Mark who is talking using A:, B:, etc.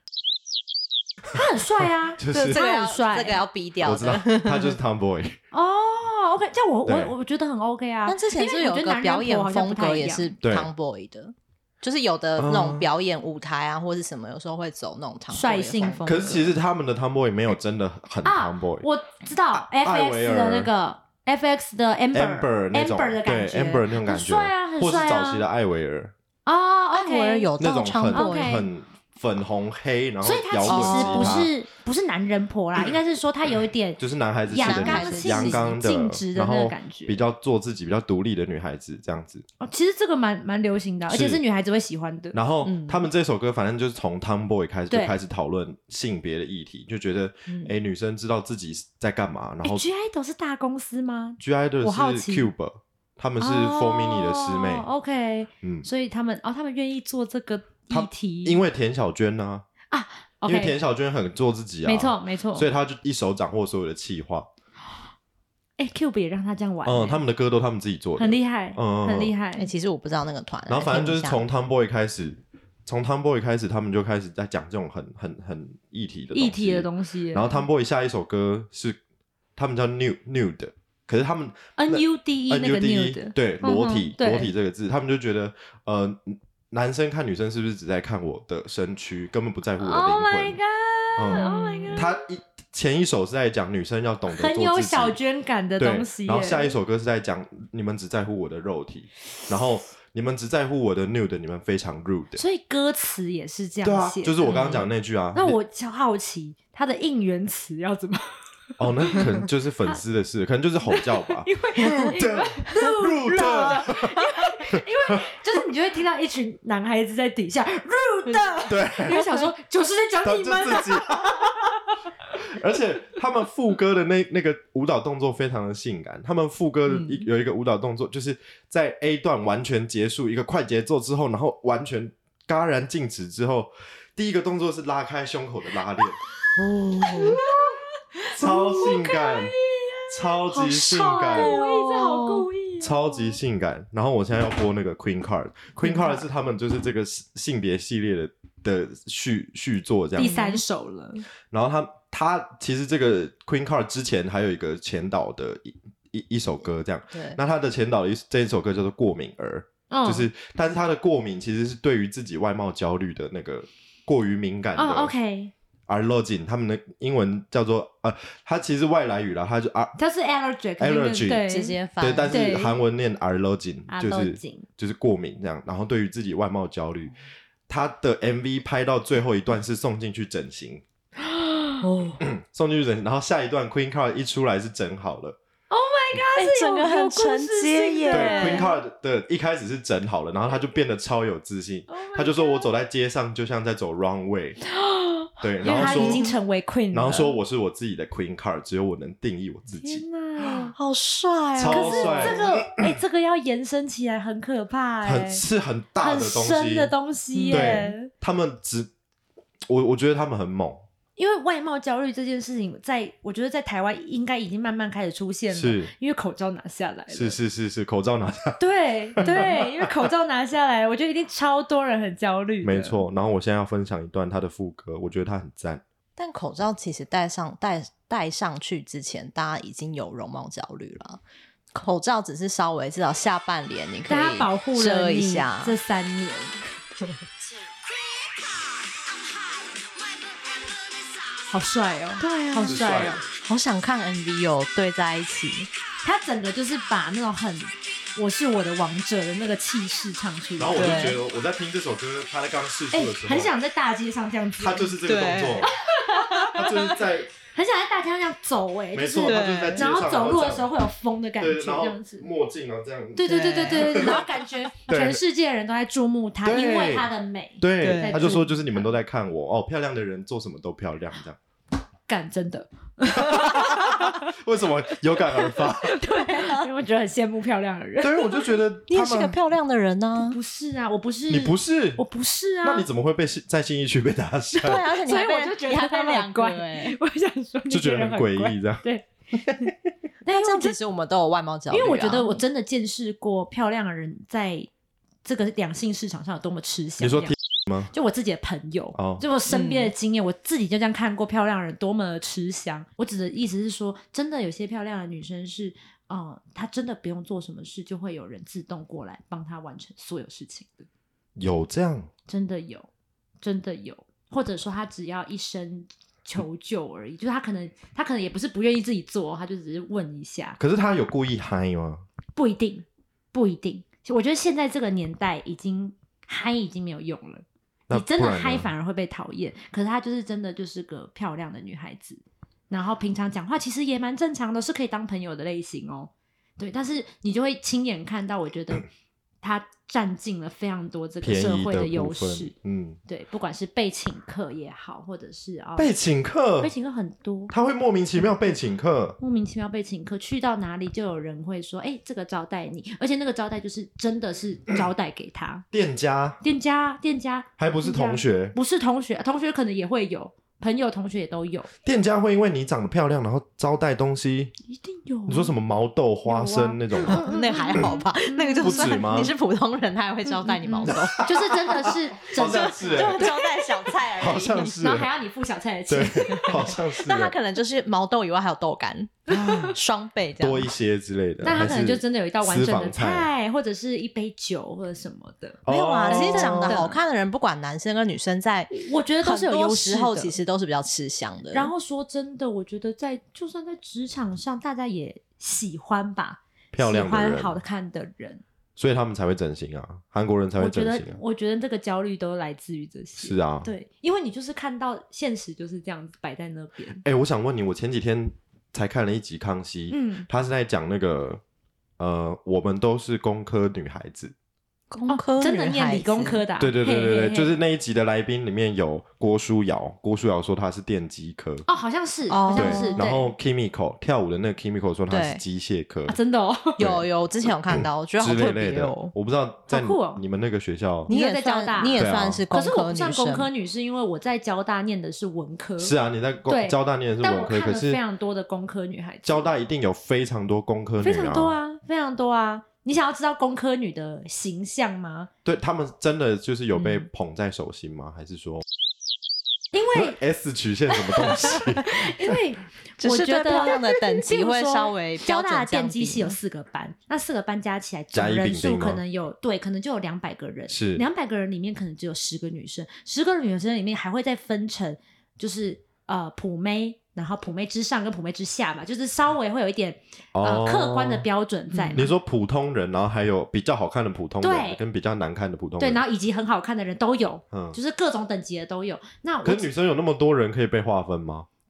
A: 他很帅啊，
B: 就
C: 对
B: 是
C: 这个要
A: 他很帅
C: 这个要逼
B: 我
C: 掉
B: 知道
C: 的。
B: 他 就是 Tomboy，
A: 哦，OK，这样我
B: 对
A: 我我觉得很 OK 啊。
C: 但之前是
A: 因为我
C: 有
A: 觉得
C: 一个
A: 男
C: 表
A: 人
C: 演
A: 婆好像
C: 风
A: 不太
C: 格
A: 一
C: 也
A: 样
C: 是
B: 对
C: tomboy 的，就是有的那
B: 嗯
C: 种表演舞台啊，或是什么，有时候会走那种 tomboy 的
A: 率性
C: 风
A: 风
C: 格。
B: 可是其实他们的 Tomboy 没有真的很
A: 啊
B: Tomboy。
A: 我知道 FX 的那个 FX 的
B: Amber 那种
A: Amber
B: 对
A: 的感觉
B: Amber 那种感觉，
A: 很帅啊很
B: 或是
A: 帅啊
B: 早期的艾薇儿
A: 哦
C: 艾
A: ，OK，
C: 薇儿有
B: 那
C: 到
B: 种很
C: tomboy，
A: OK
B: 很粉红黑，然后
A: 所以他
B: 摇
A: 其实
B: 滚
A: 不
B: 吉他，
A: 是不是男人婆啦，应该是说他有一点
B: 就是男孩子气的
A: 阳刚
B: 女
A: 气
B: 阳刚的
A: 尽职的
B: 然
A: 那个
B: 后
A: 感觉
B: 比。较做自己、比较独立的女孩子这样子。
A: 哦，其实这个蛮蛮流行的，而且是女孩子会喜欢的。
B: 然后
C: 嗯
B: 他们这首歌反正就是从 Tomboy 开始就
A: 对
B: 开始讨论性别的议题，就觉得
C: 嗯
B: 哎，诶女生知道自己在干嘛，然
A: 哎
B: 后
A: ，G I 都是大公司吗？
B: G I 的
A: 我好
B: 是
A: 奇
B: Cube，他们是 Four Mini 的师妹，
A: 哦，OK，
B: 嗯，
A: 所以他们哦，他们愿意做这个
B: 他
A: 议题，
B: 因为田小娟呢、因为
A: OK，
B: 田小娟很做自己啊，
A: 没错没错，
B: 所以她就一手掌握所有的企划，
A: 哎，Cube 也让他这样玩，欸
B: 嗯，他们的歌都他们自己做的，
A: 很厉害，
B: 嗯嗯嗯
A: 很厉害
C: 哎、。其实我不知道那个团啊，
B: 然后反正就是
C: 听一下
B: 从 Tomboy 开始，从 Tomboy 开始，他们就开始在讲这种很很很议题的
A: 议题的
B: 西。
A: 东西。
B: 然后 Tomboy 下一首歌是他们叫 New Nude，可是他们
A: N U D E 那个
B: 呃 N-U-D-E，
A: nude，
B: 对
A: 嗯
B: 裸体
A: 对
B: 裸体这个字，他们就觉得呃男生看女生是不是只在看我的身躯，根本不在乎我的灵
A: Oh my
B: 魂？嗯
A: god！Oh my god！
B: 他一前一首是在讲女生要懂得做
A: 很有
B: 自己
A: 小娟感的
B: 对，
A: 东西耶。
B: 然后下一首歌是在讲你们只在乎我的肉体，然后你们只在乎我的 nude，你们非常 rude。
A: 所以歌词也是这
B: 对
A: 样
B: 啊，
A: 写的。
B: 就是我刚刚讲的那句啊。
A: 那我就好奇他的应援词要怎么？
B: 哦，那可能就是粉丝的事，可能就是吼叫 吧。
A: 因为因为
B: rude，rude，
A: 就是你就会听到一群男孩子在底下 rude，
B: 对，
A: 你会想说就是在
B: 他
A: 讲
B: 就
A: 你们啊，
B: 自己。而且他们副歌的那那个舞蹈动作非常的性感，他们副歌的一、有一个舞蹈动作，就是在 A 段完全结束一个快节奏之后，然后完全戛然静止之后，第一个动作是拉开胸口的拉链，
C: 哦，
B: 超性感，超级性感。
C: 好帅哦
A: 故意，这好故意哦，
B: 超级性感，然后我现在要播那个 Queen Card，Queen Card 是他们就是这个性性别系列的的续续作这样
A: 第
B: 子。
A: 三首了，
B: 然后他他其实这个 Queen Card 之前还有一个前导的一一一首歌这样，
C: 对，
B: 那他的前导的一这一首歌叫做《过敏儿》，
A: 嗯
B: 就是但是他的过敏其实是对于自己外貌焦虑的那个过于敏感的。
A: 嗯 OK，
B: 而 l o g i n 他们的英文叫做呃，它其实外来语啦，它就 R
A: 它是 allergic，那个
B: Allergic，
A: 对，
C: 直接翻，
B: 对，但
A: 对
B: 是韩文念 R l o g i n 就
A: allergic
B: 是就是过敏这样，然后对于自己外貌焦虑。他的 MV 拍到最后一段是送进去整形，
C: 哦，
B: 送进去整形，然后下一段 Queen Card 一出来是整好了。
A: 它
C: 哎
A: 是有
C: 整个很承接耶
B: 对
C: 对
B: ，Queen Card 的一开始是整好了，然后他就变得超有自信，
A: Oh
B: 他就说我走在街上就像在走 wrong way，对，
A: 因为
B: 然
A: 他
B: 后
A: 已经
B: 说，
A: 成为 queen，
B: 然后
A: 了
B: 说我是我自己的 Queen Card，只有我能定义我自己。
A: 天 哪，
C: 好帅啊！
B: 超
A: 哦可是
B: 帅
A: 这个哎，这个要延伸起来很可怕哎
B: 很，是很大的
A: 很
B: 东
A: 深
B: 西，
A: 的东
C: 嗯
A: 西耶
B: 对。，他们只我我觉得他们很猛，
A: 因为外貌焦虑这件事情在，我觉得在台湾应该已经慢慢开始出现了，
B: 是
A: 因为口罩拿下来了，
B: 是是是是，口罩拿下，
A: 对对，因为口罩拿下来，我觉得一定超多人很焦虑，
B: 没，错。然后我现在要分享一段他的副歌，我觉得他很赞。
C: 但口罩其实戴上戴戴上去之前，大家已经有容貌焦虑了。口罩只是稍微至少下半脸你可
A: 但它
C: 以
A: 保护了
C: 遮
A: 你
C: 一下，
A: 这三年，好帅哦，
C: 对啊
A: 好
B: 是
A: 帅
B: 帅，
A: 哦
C: 好想看 MV 哦，对在一起，
A: 他整个就是把那种很我是我的王者的那个气势唱出来
B: 然后，我就
C: 对
B: 觉得我在听这首歌，他在刚试出
A: 哎
B: 的时，候，
A: 很想在大街上这样子，
B: 他就是这个动作
C: 对，
B: 他就是在
A: 很想在大街上这样走，哎，
B: 没
A: 就是
B: 错，他就是在街上
A: 然后走路的时候
B: 这
A: 会有风的感
B: 样
A: 觉，
B: 对，
A: 这
B: 然后
A: 样子。
B: 墨镜啊然后这样，
A: 对对对对
C: 对
A: 对对，然后感觉
B: 对
A: 全世界人都在注目她，
B: 对
A: 因为她的美。
B: 对，
C: 对
B: 他就说就是你们都在看我哦，漂亮的人做什么都漂亮这样。
A: 感真的，
B: 为什么有感而 发？
A: 因为我觉得很羡慕漂亮的人。
B: 对，我就觉得
C: 你也
B: 他
C: 是个
B: 们，
C: 漂亮的人呢、
A: 不是啊，我不是，
B: 你不，是
A: 我，不是啊。
B: 那你怎么会被信在信义区被打
C: 对
B: 伤？
C: 啊，而且你
A: 所以
C: 还被
A: 我就觉得
C: 你还
A: 他
C: 被
A: 们
C: 两
A: 很
C: 个
A: 怪
C: 哎、
A: 我想说，
B: 就觉得很诡异。这样。
A: 对，
C: 但这样其实我们都有外貌焦虑、
A: 因
C: 啊，
A: 为我觉得我真的见识过漂亮的人在这个两性市场上有多么吃香。
B: 你说
A: 这样就我自己的朋友，
B: 哦
A: 就我身边的经验，我自己就这样看过漂亮人多么吃香。我指的意思是说，真的有些漂亮的女生是，呃，她真的不用做什么事，就会有人自动过来帮她完成所有事情的，
B: 有这样，
A: 真的有，真的有，或者说她只要一声求救而已，就是她可能她可能也不是不愿意自己做，她就只是问一下，
B: 可是他有故意嗨吗？
A: 不一定，不一定。我觉得现在这个年代已经嗨已经没有用了，
B: 那
A: 你真的
B: 不然呢
A: 嗨反而会被讨厌。可是她就是真的就是个漂亮的女孩子，然后平常讲话其实也蛮正常的，是可以当朋友的类型哦。对，但是你就会亲眼看到，我觉得她占尽了非常多这个
B: 便
A: 社
B: 宜
A: 会
B: 的
A: 优
B: 部分
A: 势。
B: 嗯，
A: 对，不管是被请客也好，或者是啊、
B: 被请客，
A: 被请客很多，
B: 他会莫名其妙被请客，
A: 莫名其妙被请客，去到哪里就有人会说：“哎、这个招待你。”而且那个招待就是真的是招待给他
B: 店家
A: 店家，店家
B: 嗯还不是同学，
A: 不是同学，同学可能也会有，朋友、同学也都有，
B: 店家会因为你长得漂亮，然后招待东西，
A: 一定有。
B: 你说什么毛豆、花生那种吗？
A: 嗯
C: 那个还好吧？那个就
B: 嗯不止
C: 算
B: 吗嗯
C: 你是普通人，他也会招待你毛豆，
A: 就是真的 是整
B: 好
A: 个
B: 像，是、欸，
C: 就招待小菜而 已。
B: 好像是、
A: 然后还
B: 欸，
A: 要你付小菜的
B: 对
A: 钱，，
B: 好像是、
C: 但他
B: 欸，
C: 可能就是毛豆以外还有豆干，双倍这样。
B: 啊多一些之类的。
A: 但他可能就
B: 还是
A: 真的有一道完
B: 私
A: 整
B: 房
A: 的
B: 菜，
A: 菜，或者是一杯酒或者什么的。
C: 没有啊，
B: 哦
C: 其实长得
A: 真的
C: 好看的人，不管男生跟女生，在
A: 我觉得都是有
C: 很多
A: 优势
C: 时
A: 的
C: 候其实都是比较吃香的。
A: 然后说真的，我觉得在就算在职场上，大家也喜欢吧，
B: 漂亮
A: 喜
B: 的
A: 欢
B: 人，
A: 好看的人。
B: 所以他们才会整形啊，韩国人才会
A: 我觉
B: 整
A: 得
B: 形啊，
A: 我觉得这个焦虑都来自于这些。
B: 是啊，
A: 对，因为你就是看到现实就是这样子摆在那边。
B: 哎、我想问你，我前几天才看了一集《康熙》，
A: 嗯，
B: 他是在讲那个呃，我们都是工科女孩子，
C: 工科、
A: 真的念理工科，的啊、
B: 对对对
A: 嘿
B: 对
A: 嘿
B: 对，
A: 嘿
B: 就是那一集的来宾里面有郭书瑶，郭书瑶说她是电机科，
A: 哦，好像是，
C: 哦
A: 好像是，
B: 对，
A: 对
B: 然后 Kimiko 跳舞的那个 Kimiko 说她是
C: 对
B: 机械科
A: 啊，真的哦，
C: 有有，之前有看到，我觉得好
B: 之类
C: 特
B: 类
C: 别
B: 的
C: 哦，。
B: 我不知道在
A: 好酷哦
B: 你们那个学校
A: 你有
C: 也
A: 在交大
C: 算，你也
B: 对啊
C: 算是工
A: 可是我
C: 科
A: 不
C: 女
A: 算
C: 生，
A: 工科女，是因为我在交大念的是文科，
B: 是啊，你在工
A: 对
B: 交大念的是
A: 但
B: 文
A: 我
B: 科，
A: 看
B: 可
A: 了
B: 是
A: 非常多的工科女孩子
B: 交大一定有非常多工科女、啊，
A: 非常多，啊，非常多啊。你想要知道工科女的形象吗？
B: 对他们真的就是有被
C: 嗯
B: 捧在手心吗？还是说
A: 因为
B: S 曲线什么东 西？
A: 因为
C: 只
A: 我
C: 是
A: 觉
C: 对
A: 得
C: 漂亮的等
A: 比
C: 级
A: 如
C: 会
A: 说
C: 稍微标
A: 交
C: 准
A: 大的电
C: 降
A: 机
C: 低
A: 系有四个班，那四个班加起来
B: 甲乙
A: 总
B: 丙
A: 人
B: 丁
A: 数
B: 吗
A: 可能有对，可能就有两百个人，
B: 是
A: 两百个人里面可能只有十个女生，十个女生里面还会再分成就是呃普妹，然后普妹之上跟普妹之下嘛，就是稍微会有一点呃
B: 哦
A: 客观的标准在嘛
B: 你说普通人，然后还有比较好看的普通人，
A: 对
B: 跟比较难看的普通
A: 对，
B: 人，
A: 然后以及很好看的人都有，
B: 嗯，
A: 就是各种等级的都有。那我
B: 可是女生有那么多人可以被划分吗？